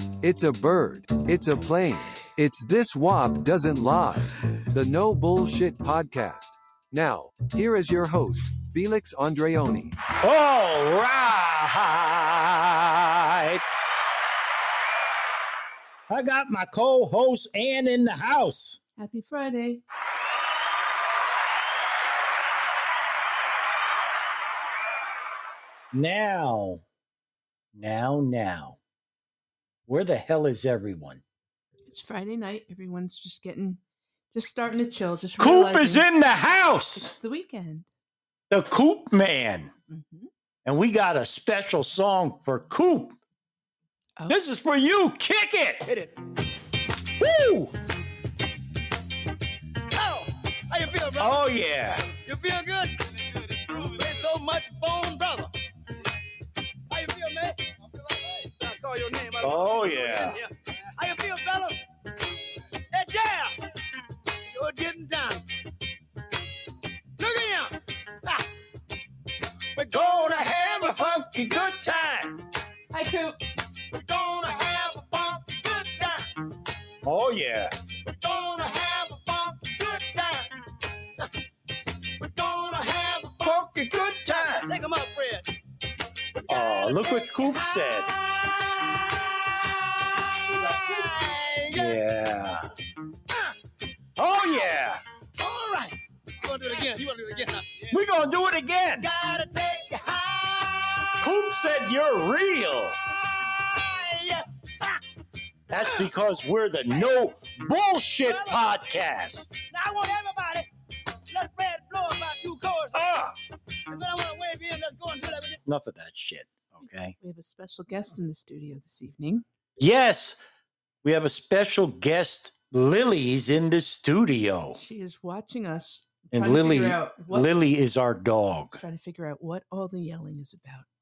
It's a bird. It's a plane. It's This WAP Doesn't Lie, the No Bullshit podcast. Now, here is your host, Felix Andreoni. All right. I got my co host Ann in the house. Happy Friday. Now, now, now. Where the hell is everyone? It's Friday night. Everyone's just getting, just starting to chill. Just Coop is realizing in the It's house. the weekend. The Coop Man. Mm-hmm. Mhm. And we got a special song for Coop. Oh. This is for you. Kick it. Hit it. Woo! Oh, how you feel, brother? Oh, yeah. You feel good? There's so much bone, brother. How you feel, man? I call your name. I don't Oh, want you to yeah. go in here. How you feel, fella? Hey, yeah. Sure getting down. Look at him. Ah, We're gonna have a funky good time. Hi, Coop. we're gonna have a funky good time. Oh, yeah. We're gonna have a funky good time. Ah, We're gonna have a Funky good time. Take 'em up, Fred. Oh, look what Coop said. Yeah. Oh, yeah. All right. You want to do it again? You want to do it again? Huh? We're gonna do it again. Gotta take it high. Coop said you're real. Ah, That's because we're the no bullshit podcast. Now I want everybody. Let's Fred blow about two chords. Ah, And then I want to wave in. Let's go and do that again. enough of that shit. Okay. We have a special guest in the studio this evening. Yes, we have a special guest. Lily's in the studio, She is watching us. and trying to Lily, figure out what, Lily is our dog. trying to figure out what all the yelling is about.